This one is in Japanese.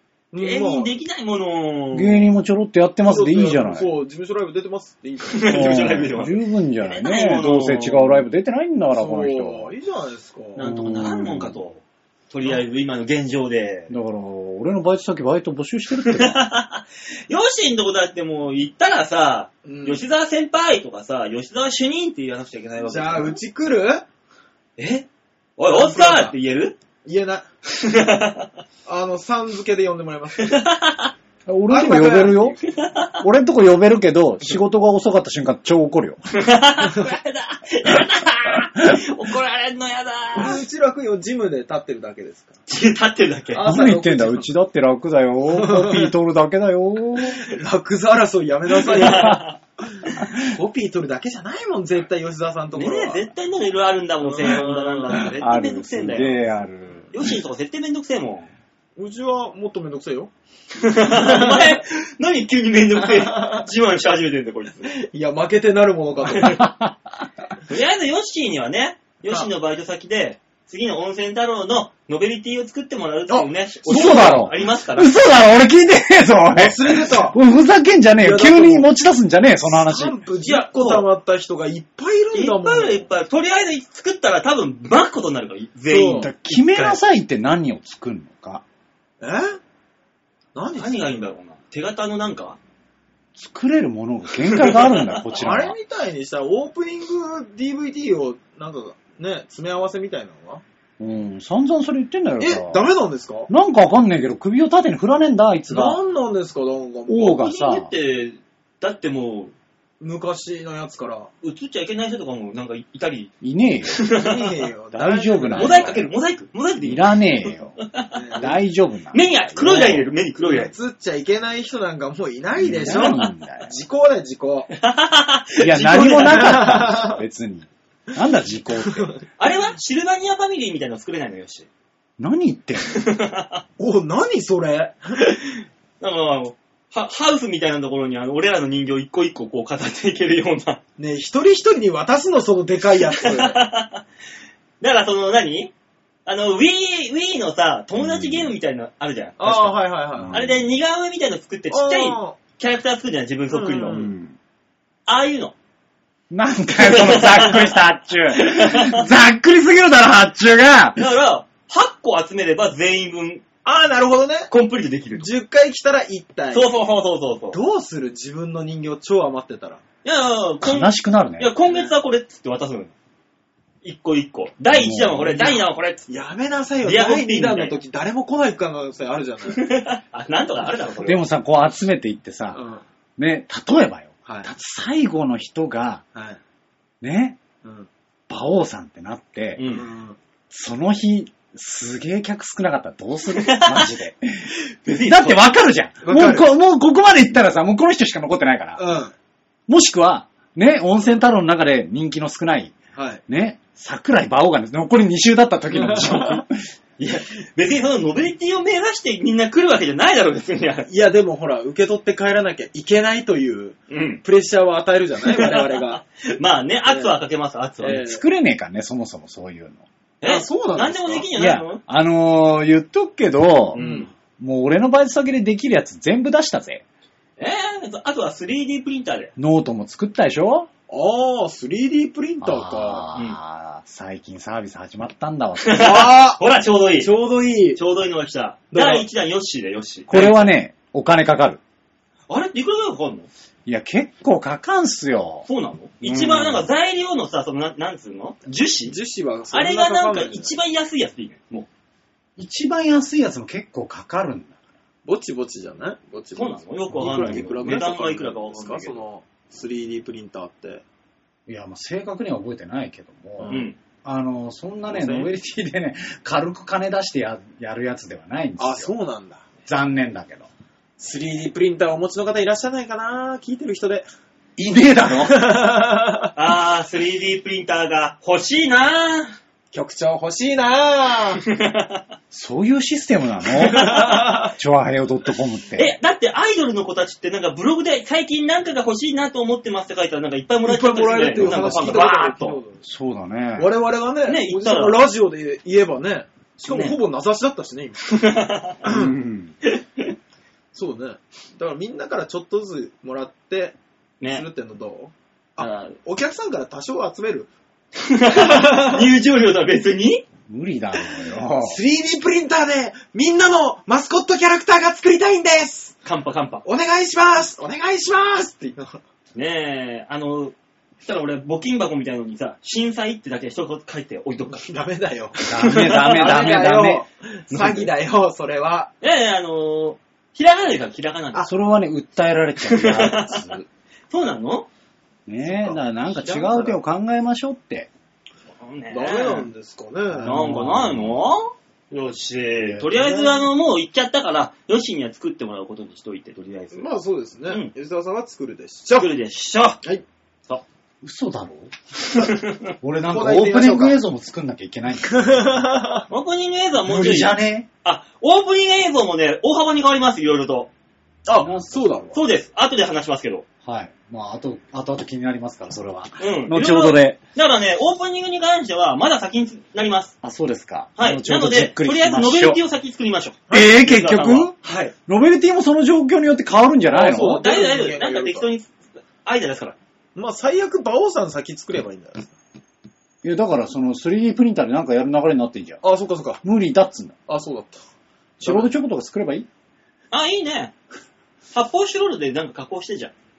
う。芸人できないもの。 芸人もちょろっとやってままあすでいいじゃない。そう、事務所ライブ出てますっていいじゃ事務所ライブでしょ十分じゃない出ないねも。のどうせ違うライブ出てないんだかなら、い。この人は。そういいじゃないですか。なんとかならんもんかと。とりあえず今の現状で。 だから、俺のバイト先バイト募集してるってば。ヨシンとこだってもう行ったらさ、うん吉沢先輩とかさ、吉沢主任って言わなくちゃいけないわけじだゃかあ、らうち来るえおい、大塚って言え る言えない。あの、さん付けで呼んでもらいます。俺んとこ呼べるよ。俺んとこ呼べるけど、仕事が遅かった瞬間超怒るよ。 怒られんのやだ うち楽よ、ジムで立ってるだけですか立ってるだけ。あ朝何言ってんだ、 6うちだって楽だよ。コピー取るだけだよ。ら。楽座争いやめなさいよ。 コピー取るだけじゃないもん、絶対吉沢さんとこねろえ、は。絶対なんかいろいろあるんだもん、正論だなんだなんだ。絶対めんどくせえんすだよ。げえある。ヨシンとか絶対めんどくせえ もん。うちはもっとめんどくさいよ。お前、何急にめんどく せえ自慢し始めてんだよ、こいつ。いや、負けてなるものかと。とりあえずヨッシーにはね、ヨッシーのバイト先で、次の温泉太郎のノベリティを作ってもらうっていうね、あ嘘だろありますから。嘘だろ、俺聞いてねえぞ、俺。忘れてた。おいふざけんじゃねえよ。いやだ急とに持ち出すんじゃねえよ、その話。 3分10個溜まった人がいっぱいいるいんだっもぱん。いあるいっぱいある。とりあえず作ったら多分巻くことになるから、全員そう。決めなさいって何を作るのか。え何何がいいんだろうな。手形のなんか作れるものが限界があるんだよ、こちらあれは。みたいにしたらオープニング DVD をなんかね、詰め合わせみたいなのがうん、散々それ言ってんだよえ、ダメなんですかなんかわかんねえけど、首を縦に振らねえんだ、あいつが。何なんですかなんか王オがープニングさっ、て、だっても昔のやつから。う、映っちゃいけない人とかもなんかいたり、いねえよ。 いいよ大丈夫なモザイクかける、モザイク、モザイクでいいい。らねえよ。 ね大丈夫な。目にあ、黒いライン入れる、目に黒いライン。映っちゃいけない人なんかもういないでしょいないんだよ。時効だよ、時効。いや、何もなか ったんだよ別に。なんだ、時効って。あれはシルバニアファミリーみたいなの作れないのよ、ヨッシー。何言ってんのお、何それなんかあの、ハハウスみたいなところにあの俺らの人形一個一個こう飾っていけるような。 ねえ一人一人に渡すの、そのでかいやつ。だからその何あの、Wii、Wii のさ、友達ゲームみたいなのあるじゃん。確ああ、かはいはいはい。あれで似顔絵みたいなの作ってちっちゃいあキャラクター作るじゃん、自分そっくりの。ううんん。ああいうの。なんかよ、そのざっくりした発 注。ざっくりすぎるだろ、発注が。だから、8個集めれば全員分ああ、なるほどね。コンプリートできるの。 10回来たら1体。そうそうそうそうそう。どうする自分の人形超余ってたら。いやいやいや、こん悲しくなるねい。や、今月はこれっつって渡すのよ。一個一個。第1弾はこれ、うん第2弾はこれっつっやめなさいよ。リアホッピ第ング2弾の時誰も来ない可能性あるじゃない。うて。あ、なんとかあるだろ、これ。でもさ、こう集めていってさ、ん。ね、例えばよ、はい。最後の人が、はい。ね、うん。馬王さんってなって、う。うんん。その日、すげえ客少なかったらどうするマジで。別にだってわかるじゃん。わかもうるこ、もうここまで行ったらさ、もうこの人しか残ってないから。うん。もしくは、ね、温泉太郎の中で人気の少ない、はい。ね、桜井馬王が残り2周だった時の地獄。いや、別にそのノベリティを目指してみんな来るわけじゃないだろ、別に。いや、でもほら、受け取って帰らなきゃいけないといううん。プレッシャーを与えるじゃない我々が。まあね、圧はかけます、圧はね。え作れねえからね、そもそもそういうの。あそうなんですか何でもできんいじゃやないの、あのー、言っとくけど、うん。もう俺のバイト先でできるやつ全部出したぜ。えー、あとは 3D プリンターで。ノートも作ったでしょああ、3D プリンターか。あー最近サービス始まったんだわ。あほら、ちょうどいあ、い。ちょうどいいち。ょうどいいのが来た。だから第1弾、ヨッシーで、ヨッシー。これはね、お金かかる。あれいくらぐらいかかるのいや、結構かかんすよ。そうなの一番なんか材料のさ、その、ななんつうの樹脂樹脂はそあれがなんかい一番安いやつでいいね。も一番安いやつも結構かかるんだ。ぼちぼちじゃないぼちう。ぼち。そうなのよくわかんないけいくど。ら値段がいくらかわわかかんんななですかいいけそど。の 3D プリンターって。いや、まあ正確には覚えてないけども、うん。あの、そんなね、そうねノベリティでね、軽く金出してややるやつではないんですよ。あ、そうなんだ。残念だけど。 3D プリンターをお持ちの方いらっしゃらないかな聞いてる人で。いねえだろあー、3D プリンターが欲しいなぁ。局長欲しいなぁ。そういうシステム なのチョアヘヨ .com って。え、だってアイドルの子たちってなんかブログで最近なんかが欲しいなと思ってますって書いたらなんかいっぱいもらいえっちぱいゃっもたりらえるっていうなんか話聞いたことあバーるッと。そうだね。我々がねね、おじさんがラジオで言えばね、しかもねほぼ名指しだったしね、今。うんそうね。だからみんなからちょっとずつもらって、するねっ。てのどうあお客さんから多少集める。 ー入場料とは別に無理だろうよ。 3D プリンターでみんなのマスコットキャラクターが作りたいんですカンパカンパ。お願いしますお願いしますって言いながらねえ、あの、そしたら俺募金箱みたいなのにさ、震災ってだけ一言書いて置いとくから。ダメ だよ。ダメダメダメダメ。詐欺だよ、それは。いやいや、あのー、ひらがなでかひらがなで。あそれはね、訴えられちゃうや つ。そうなのねえ、そだうからかなんか違う手を考えましょうって。そうねダメなんですかね。なんかないのよし。とりあえねず、あの、もう行っちゃったから、よしには作ってもらうことにしといて、とりあえず。まあそうですね。うん吉沢さんは作るでしょ。作るでしょ。はい。嘘 だろ俺なんかこオこで言いーまプしニょうンかグ映像も作んなきゃいけないんだよ。オープニング映像はもう無ちょ理いじゃねあ、オープニング映像もね、大幅に変わります、いろいろと。あ、そうだろそうです。後で話しますけど。はい。まあ、あと、あとあと気になりますから、それは。うん。後ほどいろいろ。で。だからね、オープニングに関しては、まだ先になります。あ、そうですか。はい。後なほのどで、とりあえずノベルティを先作りましょう。えー結吉局田さんははい。ノベルティもその状況によって変わるんじゃないあそのう大丈夫、大丈夫。なんか適当に、アイデアですから。う。まあ最悪、馬王さん先作ればいいんだよ。いや、だからその 3D プリンターでなんかやる流れになってんじゃん。あ、そっかそっか。無理だっつうんだ。あ、そうだった。チョコチョコとか作ればいいあ、いいね。発泡スチロールでなんか加工してじゃん。